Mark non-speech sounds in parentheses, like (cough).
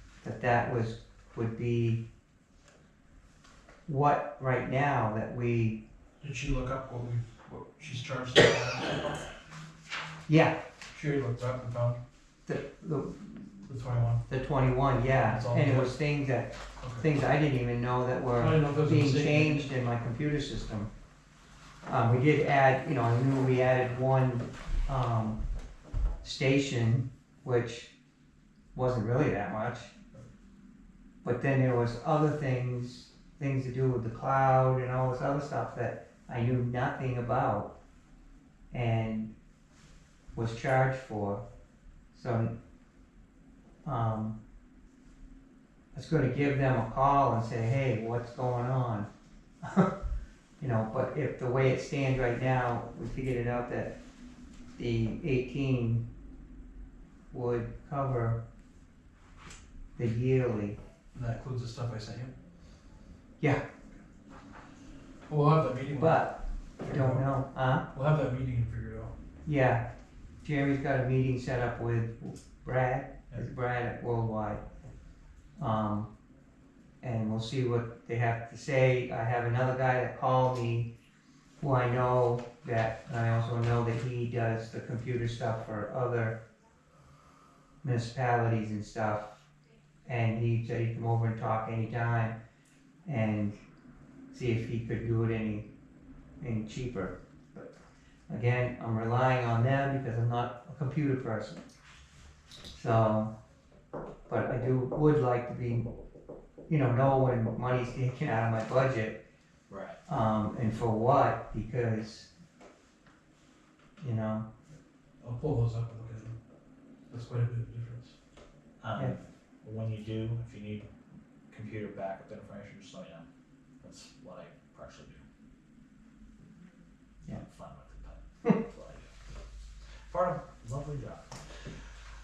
that that was, would be what, right now, that we, Did she look up what we, what she's charged? us? yeah, She already looked up and found the, the, the twenty-one. the twenty-one, yeah, It's all and it good. was things that, Okay. things I didn't even know that were. I didn't know if there was a being mistake. changed in my computer system. Um, we did add, you know, I knew we added one, um, station, which wasn't really that much. But then there was other things, things to do with the cloud and all this other stuff that I knew nothing about and was charged for, so, um, I was gonna give them a call and say, hey, what's going on? (laughs) You know, but if the way it stands right now, we figured it out that the eighteen would cover the yearly. And that includes the stuff I sent you? Yeah. We'll have that meeting. But, I don't know, huh? We'll have that meeting and figure it out. Yeah, Jeremy's got a meeting set up with Brad, with Brad at Worldwide. Um, and we'll see what they have to say. I have another guy that called me who I know that, and I also know that he does the computer stuff for other municipalities and stuff. And he said he'd come over and talk anytime and see if he could do it any, any cheaper. Again, I'm relying on them because I'm not a computer person. So, but I do, would like to be, you know, know when money's taken out of my budget, Right. um, and for what, because, you know, I'll pull those up and look at them. That's quite a bit of difference. Yeah. Um, when you do, if you need computer backup information, just let me know. That's what I partially do. Yeah. I'm fun with it, but that's what I do. Part of lovely job.